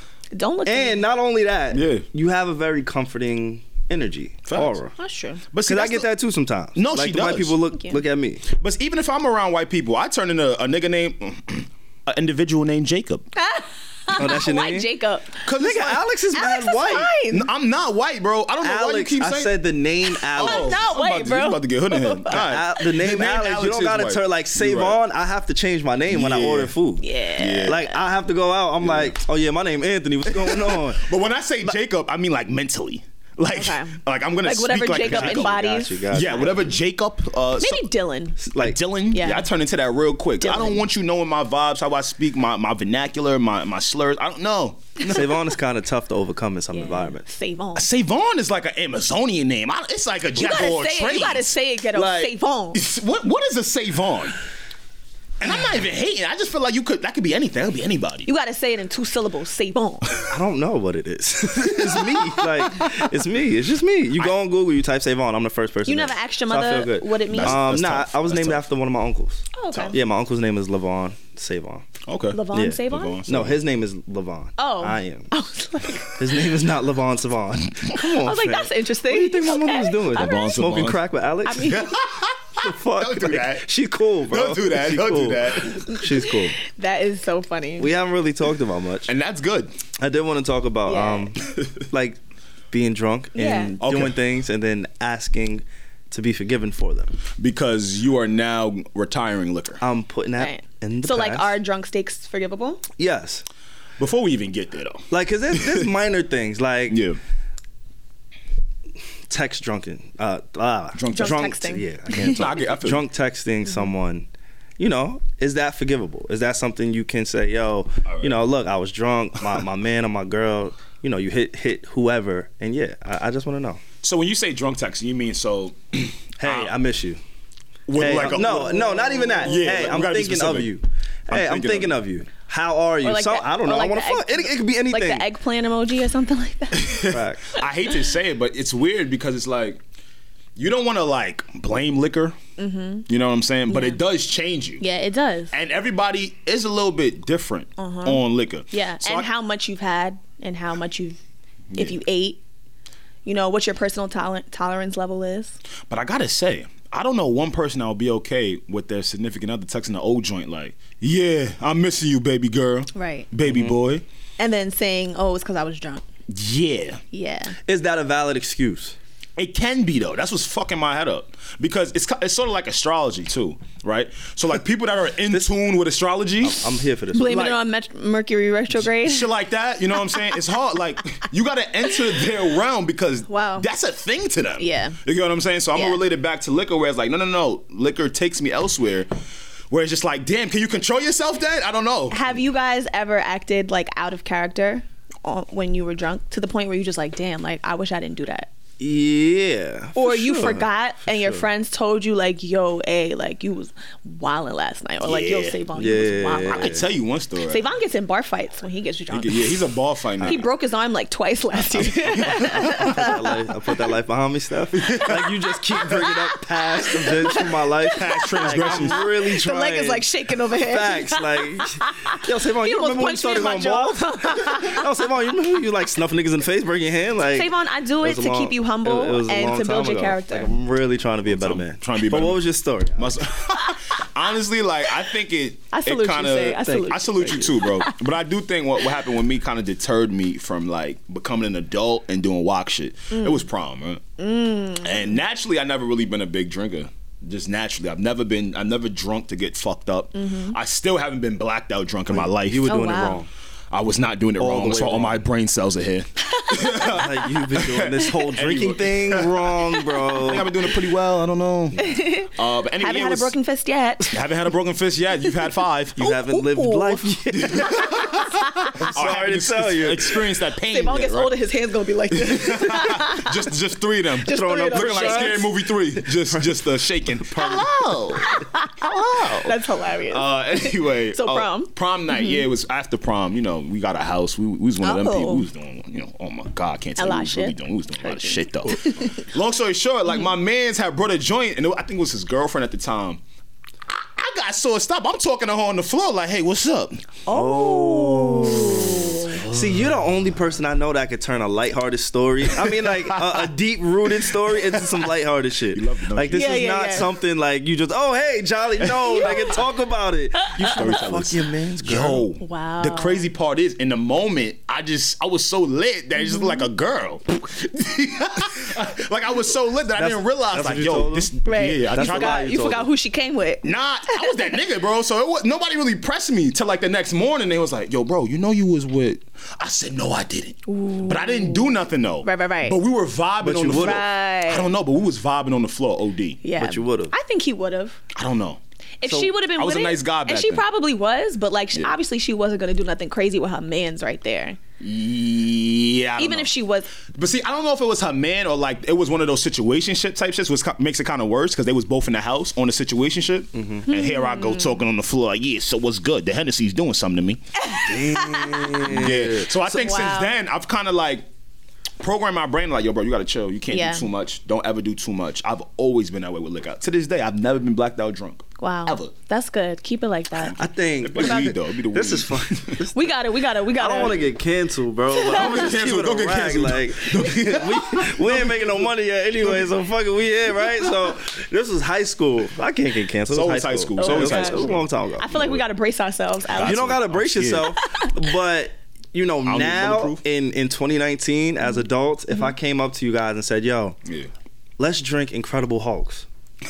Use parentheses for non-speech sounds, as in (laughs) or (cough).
don't look. at and me. not only that, Yeah. you have a very comforting energy Facts. aura. that's true. But Because see, I that's get the- that too sometimes. No, like she the white does. people look Thank you. look at me. But even (clears throat) if I'm around white people, I turn into a nigga named an individual named Jacob. Oh, (laughs) that's your White name? Jacob. Cause Nigga, Alex is mad Alex is white. fine. N- I'm not white, bro. I don't know why you Alex, keep I saying. Oh, said the name Alex. I'm not I'm about white, to, bro. you about to get hooded. (laughs) All Al- right. the name, Alex, you is don't gotta white. turn like You're save right. on. I have to change my name when I Yeah. order food. Yeah. Yeah. Like I have to go out. I'm like, oh yeah, my name Anthony. What's going (laughs) on? But when I say Jacob, I mean like mentally. (laughs) Like, Okay. like I'm gonna Like whatever speak like Jacob Jacob. embodies. Got you, got you. Yeah, whatever Jacob. Uh, so- Maybe Dylan. Like Dylan, Yeah. yeah. I turn into that real quick. I Dylan. don't want you knowing my vibes, how I speak, my, my vernacular, my, my slurs. I don't know. save on is kind of tough to overcome in some environments. Save on. Savon is like an Amazonian name. I, it's like a You jack of all gotta, say it, trades. you gotta say it, ghetto. Like, Save on. it's- What what is a Savon? And I'm not even hating. I just feel like you could that could be anything. That could be anybody. You gotta say it in two syllables. (laughs) Save on. I don't know what it is. (laughs) it's (laughs) me. Like it's me. It's just me. You go on Google, you type save on. I'm the first person. You there. never asked your So I mother feel good. what it means? That's- um, that's nah, tough. I was That's named tough. after one of my uncles. Oh, okay. Yeah, my uncle's name is Levon Savon. okay. Levon, Yeah, save on. Savon. No, his name is Levon. Oh. I am. (laughs) I was like, His name is not Levon (laughs) Savon. Come on. I was like, fam. that's interesting. What do you think my mother was doing? All right. Smoking Savon. crack with Alex? (laughs) I (laughs) mean, the fuck? Don't do that. She cool, bro. Don't do that. She Don't do cool. that. She's cool. that is so funny. We haven't really talked about much. And that's good. I did want to talk about Yeah. um, like being drunk and Yeah. Okay. doing things and then asking to be forgiven for them. Because you are now retiring liquor. I'm putting that Right. in the So, like, past. are drunk steaks forgivable? yes, Before we even get there though. like because there's, (laughs) there's minor things like Yeah. text drunken, uh, ah, Drunk Drunk texting. yeah, (laughs) I No, can't I get- I feel you. Mm-hmm. drunk texting someone, you know, is that forgivable? Is that something you can say, yo, you know, look, I was drunk, my, my man or my girl, you know, you hit hit whoever, and yeah, I, I just want to know. So when you say drunk text, you mean so Hey, I miss you. Ah. with Hey, like a, I'm- no, no, not even that. Yeah, hey, like, we I'm gotta be thinking of specific. you. I'm Hey, I'm thinking thinking of you. How are you? Or like so that- I don't or know. like I want the to fuck. egg- It, it could be anything. Like the eggplant emoji or something like (laughs) that. Fact. I hate to say it, but it's weird because it's like you don't want to like blame liquor. You know what I'm saying? But it does change you. Mm-hmm. yeah, it does. And everybody is a little bit different on liquor. Uh-huh. Yeah, So and I- how much you've had, and how much you've, if you ate, you know what your personal toler- tolerance level is. But I gotta say, I don't know one person that would be okay with their significant other texting the old joint like, "Yeah, I'm missing you, baby girl, Right. baby Mm-hmm. boy." And then saying, "Oh, it's because I was drunk." Yeah, Yeah. Is that a valid excuse? It can be though. That's what's fucking my head up because it's ki- it's sort of like astrology too, right? So like people that are in tune with astrology, I'm here for this. Blaming Like- it on Met- Mercury retrograde. shit like that. You know what I'm saying? It's hard. Like you got to enter their realm because Wow. that's a thing to them. Yeah. you get what I'm saying. So I'm Yeah. gonna relate it back to liquor, where it's like, no, no, no, liquor takes me elsewhere. Where it's just like, damn, can you control yourself, Dad? I don't know. Have you guys ever acted like out of character on- when you were drunk to the point where you just like, "Damn, like I wish I didn't do that." Yeah. Or for you sure. forgot, and your sure. friends told you like, "Yo, a like you was wilding last night," or like, "Yo, Yeah. Savon, Yeah. you was wilding." I could tell you one story. Savon gets in bar fights when he gets drunk. Yeah, he's a ball fight now. He broke his arm like (laughs) twice last year. I (laughs) put that life- I put that life behind me stuff. (laughs) Like you just keep bringing up past events from my life, past transgressions. I'm really the trying. leg is like shaking over here. Facts, (laughs) like yo, Savon, He you remember almost when you punched me in started my going balls? (laughs) yo, Savon, you remember when you like snuffing niggas in the face, breaking your hand, like Savon, I do It it was a to long- keep you humble it- it was a and long to time build your ago. character. Like, I'm really trying to be a better man. trying to be a But better what man. was your story? Must- (laughs) Honestly, like I think it. I salute you, it kinda, Shay. I salute I you. salute you too, bro. But I do think what, what happened with me kind of deterred me from like becoming an adult and doing walk shit. Mm. It was prom, right? And naturally, I never really been a big drinker. Just naturally, I've never been. I've never drunk to get fucked up. Mm-hmm. I still haven't been blacked out drunk in my life. You were Oh, doing it (laughs) wow. wrong. I was not doing it All the wrong. That's way why all wrong. my brain cells are here. like you've been doing this whole drinking thing wrong, I think I've bro. been doing it pretty well. I don't know. Uh, but anyway, it Haven't had was- a broken fist (laughs) yet. haven't had a broken fist yet. You've had (laughs) five. You haven't lived Oh, ooh. life yet. I Sorry to tell you. Experience that pain. Savon yet, gets right? older, his hands gonna be (laughs) like this. (laughs) Just, just three of them. Just Throwing three up of them. Looking like Scary Movie Three. Just, just uh, (laughs) shaking. Hello. Oh. Hello. That's hilarious. Uh, anyway, So uh, prom. Mm-hmm. prom night, yeah, it was after prom. You know, we got a house. We, we was one of them Oh. people. We was doing, you know, oh my god, I can't tell A you lot what of we was really shit. Mm-hmm. doing. We was doing a lot of Heard you. shit though. (laughs) Long story short, like my man's had brought a joint, and it- I think it was his girlfriend at the time. I- I (laughs) got so stop. I'm talking to her on the floor, like, "Hey, what's up?" Oh, See, you're the only person I know that could turn a lighthearted story. I mean, like a, (laughs) a deep rooted story into some lighthearted shit. love it, don't like this you? Yeah, is yeah, not yeah. something like you just oh hey jolly (laughs) no nigga talk about it. You fuck your man's girl. Yo, Wow. The crazy part is, in the moment, I just I was so lit that it just looked like a Mm-hmm. girl. (laughs) like I was so lit that I That's- didn't realize, that's like, what you yo, told this, him? Right. yeah, I That's tried the lie God, to. (laughs) you you told forgot me. who she came with. Nah, I was that nigga, bro. So it was, nobody really pressed me till like the next morning. They was like, "Yo, bro, you know you was with." I said, "No, I didn't." But I didn't do nothing though. Right, right, right. But we were vibing But on you the floor. would've. Right. I don't know, but we was vibing on the floor. Od. Yeah. But you would've. I think he would have. I don't know. If So, she would have been I was with a it- nice guy and back she then. probably was, but like she, obviously she wasn't gonna do nothing crazy with her man's right there. Yeah. I don't Even know. if she was, But see, I don't know if it was her man or like it was one of those situationship type shits, which ki- makes it kind of worse because they was both in the house on a situationship, and here I Mm. go talking on the floor. like, Yeah, so what's good? The Hennessy's doing something to me. yeah. So I think wow. since then I've kind of like programmed my brain like, yo, bro, you gotta chill. You can't Yeah. do too much. Don't ever do too much. I've always been that way with liquor. To this day, I've never been blacked out drunk. wow, Ever. that's good. Keep it like that. I think But weed, though. It'd be the this weed. is (laughs) fun. This- We got it. We got it. We got I it. don't want to get canceled, (laughs) bro. Like, I'm get just canceled. keeping Don't get it a rack, canceled. Like, (laughs) we, we ain't making no money yet anyway, so fucking we here, right? So this was high school. I can't get canceled. It It's was always high school. It's Yeah, it was always high It was a school. long time ago. I feel like we got to brace ourselves. Alex. You don't gotta brace I'm scared. yourself, (laughs) but you know be now bulletproof. in in 2019 as Mm-hmm. adults, if I came up to you guys and said, "Yo, Yeah. let's drink Incredible (laughs) Hulks,"